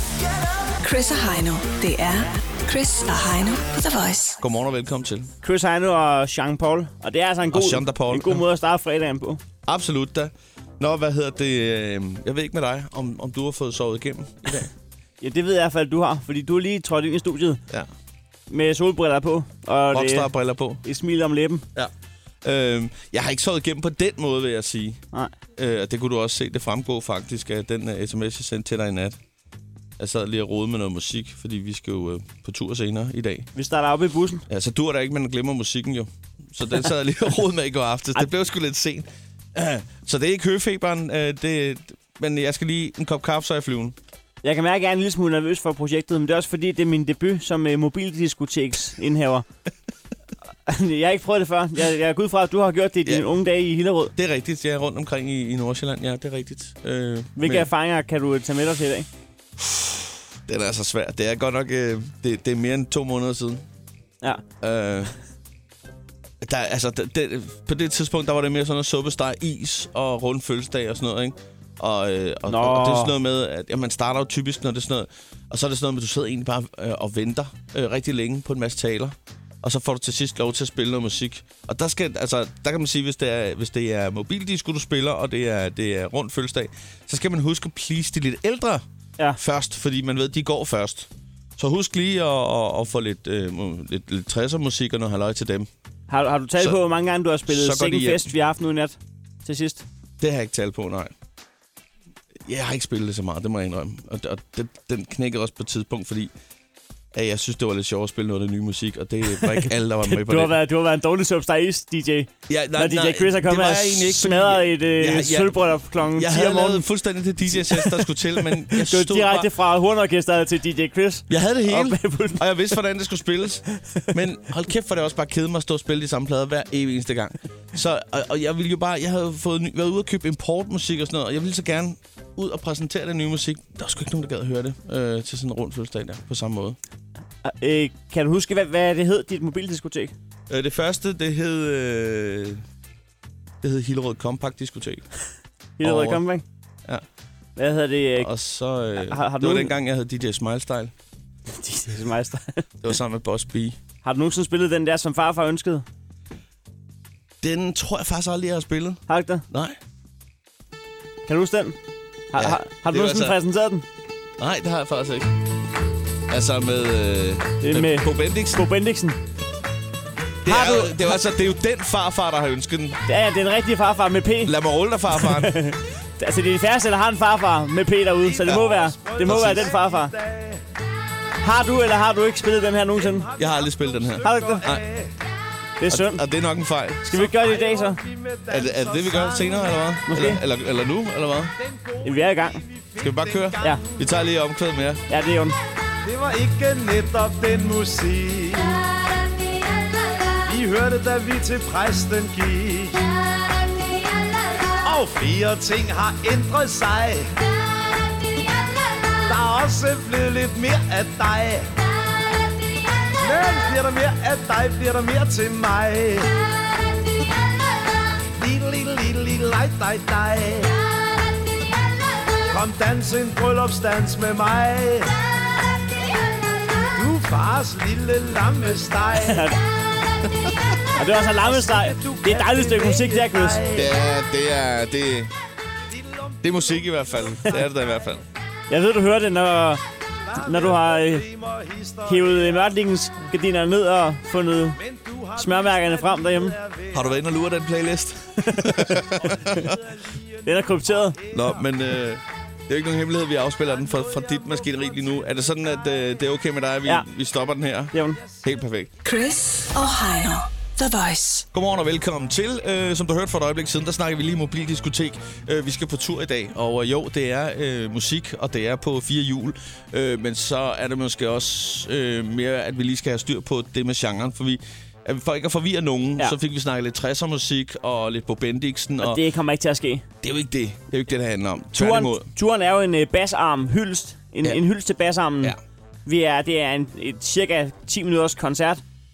Chris og Heino. Det er Chris og Heino på The Voice. Godmorgen og velkommen til. Chris Heino og Jean-Paul. Og det er altså Og en god, Jean-Paul, en god ja. måde at starte fredagen på. Absolut da. Nå, hvad hedder det? øh, Jeg ved ikke med dig, om, om du har fået sovet igennem i dag. Ja, det ved jeg i hvert fald, du har. Fordi du er lige trådt ind i studiet Ja. med solbriller på. Og det, Rockstar-briller på. et smil om læben. Ja. Øhm, jeg har ikke sovet igennem på den måde, vil jeg sige. Nej. Øh, og det kunne du også se, det fremgår faktisk af den uh, sms, jeg sendte til dig i nat. Jeg sad lige og rode med noget musik, fordi vi skal jo øh, på tur senere i dag. Vi starter op i bussen. Ja, så dur Altså, der ikke, man glemmer musikken jo. Så den sad jeg lige og rode med i går aftes. Det blev sgu lidt sent. Så det er ikke høfeberen, øh, det, men jeg skal lige en kop kaffe, så er jeg flyven. Jeg kan mærke, at jeg er en lille smule nervøs for projektet, men det er også fordi, det er min debut som uh, mobildiskoteksindhaver. jeg har ikke prøvet det før. Jeg, jeg er ud fra, at du har gjort det i dine Ja. unge dage i Hillerød. Det er rigtigt, jeg er rundt omkring i, i Nordsjælland, ja, det er rigtigt. Øh, Hvilke erfaringer kan du øh, tage med dig til i dag? Den er så svær. Det er godt nok, øh, det, det er mere end to måneder siden. Ja. Øh, der, altså, det, det, på det tidspunkt, der var det mere sådan noget suppesteg, is og rund fødselsdag og sådan noget, ikke? Og, øh, og, Nå. og, og det er sådan noget med, at ja, man starter jo typisk, når det er sådan noget, og så er det sådan noget med, at du sidder egentlig bare øh, og venter øh, rigtig længe på en masse taler, og så får du til sidst lov til at spille noget musik. Og der, skal, altså, der kan man sige, hvis det er, hvis det er mobildisco, du spiller, og det er, det er rundt fødselsdag, så skal man huske at please de lidt ældre Ja. først, fordi man ved, at de går først. Så husk lige at, at, at få lidt, øh, mu- lidt, lidt 60'er musik og noget halvøj til dem. Har, har du talt Så- på, hvor mange gange du har så går spillet de Sikken hjem. Fest, vi har haft nu i nat til sidst? Det har jeg ikke talt på, nej. Jeg har ikke spillet det så meget, det må jeg indrømme. Og, og det, den knækkede også på et tidspunkt, fordi at jeg synes, det var lidt sjovt at spille noget af det nye musik, og det var ikke alle, der var med på Du har, det. været, du har været en dårlig substance DJ. Ja, Når DJ Chris er det kommet var og jeg egentlig ikke, fordi smadret jeg- et øh, jeg- ja, jeg- sølvbrød klokken 10 Jeg om havde morgenen. lavet fuldstændig det DJ-sæt, der skulle til, men jeg Du stod er direkte bare... fra hornorkestret til DJ Chris. Jeg havde det Op hele. med pulten. og jeg vidste, hvordan det skulle spilles. Men hold kæft, for det også bare kede mig at stå og spille de samme plader hver evig eneste gang. Så, og, og jeg ville jo bare, jeg havde fået ny, været ude og købe importmusik og sådan noget, og jeg ville så gerne ud og præsentere den nye musik. Der var sgu ikke nogen, der gad at høre det øh, til sådan en rund fødselsdag der, på samme måde. Øh, kan du huske, hvad, hvad det hed, dit mobildiskotek? Øh, det første, det hed... Øh, det hed Hillerød Compact Diskotek. Hillerød Over. Comeback? Ja. Hvad hedder det? Øh, Og så... Øh, Har- har det var du nogen- dengang, jeg havde DJ Smile Style. Jesus Meister. Det var sammen med Boss B. Har du nogensinde spillet den der, som farfar ønskede? Den tror jeg faktisk aldrig, jeg har spillet. Har du ikke det? Nej. Kan du huske den? Har, Ja, ja, har, har du det var altså- nogensinde præsenteret den? Nej, det har jeg faktisk ikke. Altså med... Øh, Det er med Bo Bendix. Bo Bendiksen. Det Har er, jo, du- det, er jo, altså, det er jo den farfar, der har ønsket den. Ja, ja, det er den rigtige farfar med P. Lad mig rulle dig, farfaren. Altså, det er de færreste, der har en farfar med P derude, så det må være, det må være Præcis. den farfar. Har du eller har du ikke spillet den her nogensinde? Jeg har aldrig spillet den her. Har du ikke det? Nej. Det er synd. Og, og det er nok en fejl. Skal vi ikke gøre det i dag, så? Er det, er det det, vi gør senere, eller hvad? Måske. Eller, eller, eller nu, eller hvad? Ja, vi er i gang. Skal vi bare køre? Ja, Vi tager lige omkvæd mere. ja det er jo Det var ikke netop den musik Vi hørte, da vi til præsten gik Og flere ting har ændret sig Der er også blevet lidt mere af dig Men bliver der mere af dig, bliver der mere til mig Lille, lille, lille, lille, ej, dig, dig Kom dans en bryllupsdans med mig Du er fars lille lammesteg Og det var så lammesteg. Det er et dejligt stykke musik, der, Chris. Ja, det er... Det, det er musik i hvert fald. Det er det da i hvert fald. Jeg ved, du hører det, når, når du har øh, hævet øh, mørtlingens gardiner ned og fundet smørmærkerne frem derhjemme. Har du været inde og lure den playlist? Den er krypteret. Nå, men øh, det er jo ikke nogen hemmelighed, vi afspiller den fra, fra dit maskineri lige nu. Er det sådan, at øh, det er okay med dig, at vi, Ja. vi stopper den her? Jamen, Helt perfekt. Chris og Heino. The Voice. Godmorgen og velkommen til. Øh, som du hørte for et øjeblik siden, der snakker vi lige mobildiskotek. Øh, vi skal på tur i dag, og øh, jo, det er øh, musik, og det er på fire hjul. Øh, men så er det måske også øh, mere, at vi lige skal have styr på det med genren, for vi... at For ikke at forvirre nogen, ja. Ja. så fik vi snakket lidt 60'er musik og lidt på Bendixen, og, og det... det kommer ikke til at ske. det er jo ikke det. Det er jo ikke det, det handler om. Tværtimod. Turen, turen er jo en øh, basarm hyldst. En, Ja. ja. en hyldst til basarmen. Ja. Vi er, det er en, et cirka 10 minutters koncert,